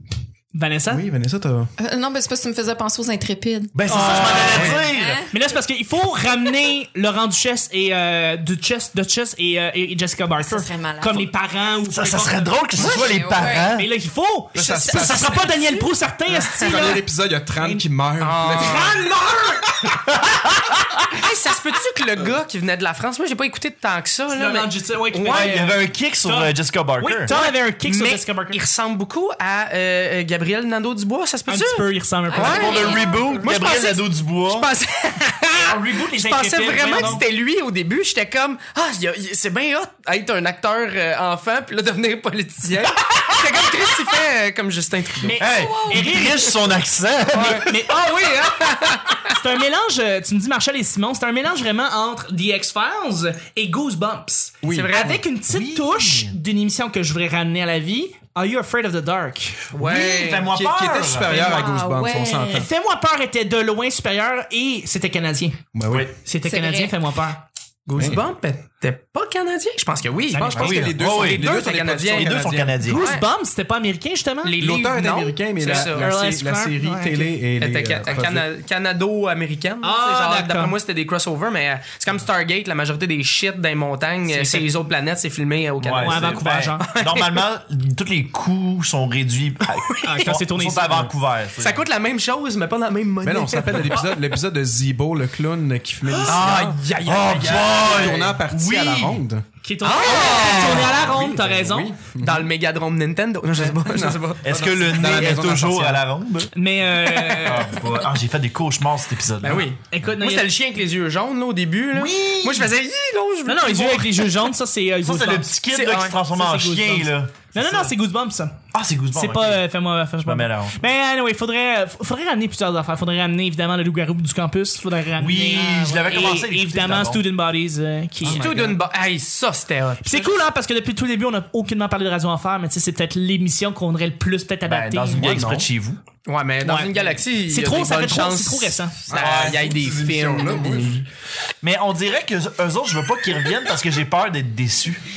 Vanessa? Oui, Vanessa, t'as. Euh, non, mais c'est parce que tu me faisais penser aux intrépides. Ben, c'est ça, je m'en allais dire! Mais là, c'est parce qu'il faut ramener Laurent Duchesse et euh, Duchesse, Duchesse et, euh, et Jessica Barker. Ça serait malade. Comme les parents ou Ça, ça serait drôle que ce Moi, soit les j'ai- parents. Mais là, il faut! Ah. Là, ça- Ah. ça, ça- sera pas Daniel Proulx, certain, esti, là. premier épisode, il y a Tran qui meurt. Hey, ça se peut-tu que le gars qui venait de la France, moi j'ai pas écouté tant que ça, là, mais- Laurent Duchesse, ouais, qui Ouais, fait- Il y avait un kick sur Tom. euh, Jessica Barker. Oui, Tom avait un kick sur mais Jessica Barker. il ressemble beaucoup à euh, euh, Gabriel Nando Dubois, ça se Un peut-tu? petit peu, il ressemble un peu. Pour le Ouais. reboot, Moi, je Gabriel pensais- Nadeau Dubois. Je pensais, Un reboot, les je pensais Intrépides, vraiment que voyons donc. c'était lui au début. J'étais comme, ah, il y a- il- c'est bien hot être un acteur euh, enfant puis là devenir politicien. J'étais comme Chris, il fait euh, comme Justin Trudeau. Mais, Hey, il Eric- riche son accent. mais Ah oui, hein? c'est un mélange, euh, tu me dis Marshall et Simon, c'est un mélange vraiment entre The X-Files et Goosebumps. Oui. C'est vrai. Avec une petite touche d'une émission que je voudrais ramener à la vie, Are You Afraid of the Dark? Oui, fais-moi qui, peur. qui était supérieur à Ah, Goosebumps, ouais. on s'entend. Fais-moi peur était de loin supérieur et c'était canadien. Ben oui. C'était C'est canadien, vrai. fais-moi peur. Goosebumps était pas canadien? Je pense que oui. Je pense, je Ah pense oui, que hein. les deux Ouais, sont, ouais, les les deux deux sont sont des canadiens. Les deux sont canadiens. Goosebumps, c'était pas américain justement? Les L'auteur livres, est non. américain, mais C'est la, ça. la, Earl sé- S. la Crumb, série ouais, télé et Elle les, était ca- euh, produits. cana- canado-américaine. Ah, tu sais, genre, d'accord. D'après moi, c'était des crossovers, mais euh, c'est comme Stargate, la majorité des shit dans les montagnes, euh, c'est les autres planètes, c'est filmé euh, au Canada. Ouais, c'est- Vancouver, ben, genre. Normalement, tous les coûts sont réduits. Ah, quand c'est tourné sont ici, à ouais. Vancouver. tu sais. Ça coûte la même chose, mais pas la même monnaie. Mais Ben non, on s'appelle l'épisode, l'épisode de Zibo, le clown qui fumait des cigares. Ah, ya, ya, Oh ya, ya. Il boy! tournait en partie Oui. à la ronde. Qui est tourné, Ah! qui est tourné à la ronde, t'as ben raison. Dans le Megadrome Nintendo. Non, je sais pas, je sais pas. Est-ce que le la nez est maison toujours d'ascension. à la ronde? Mais euh, Ah, bah, ah, j'ai fait des cauchemars cet épisode-là. Ben oui. écoute, non, Moi, il y a- c'était le chien avec les yeux jaunes, là, au début, là. Oui! Moi, je faisais, Hi, non, je veux non, non, plus les yeux voir. avec les yeux jaunes, ça c'est euh, Ça, c'est Goosebumps. le petit kid C'est- là, qui ouais, se transforme ça, en c'est chien, Goosebumps. là. Non, non, C'est non, ça. c'est Goosebumps, ça. Ah, c'est Goosebumps. C'est ok. pas euh, fais-moi fais-moi- me mets là. Mais anyway, faudrait euh, f- faudrait ramener plusieurs affaires, faudrait ramener évidemment le loup-garou du campus, faudrait ramener Oui, je l'avais Et- commencé à l'écouter, ah, évidemment c'était bon. Student Bodies euh, qui Tout d'une ba- Hey, ça, c'était hot. Puis c'est cool hein parce que depuis tout le début, on n'a aucunement parlé de radio enfer, mais tu sais c'est peut-être l'émission qu'on aurait le plus peut-être Ben, adaptée. dans une Ouais. vieille exprès de chez vous. Ouais, mais dans Ouais. une galaxie, il y C'est a trop- des ça fait bonnes trop- chances. c'est trop récent. Ça- Il y a des Ces films. émissions-là, moi, je- Mais on dirait que eux autres, je veux pas qu'ils reviennent parce que j'ai peur d'être déçu.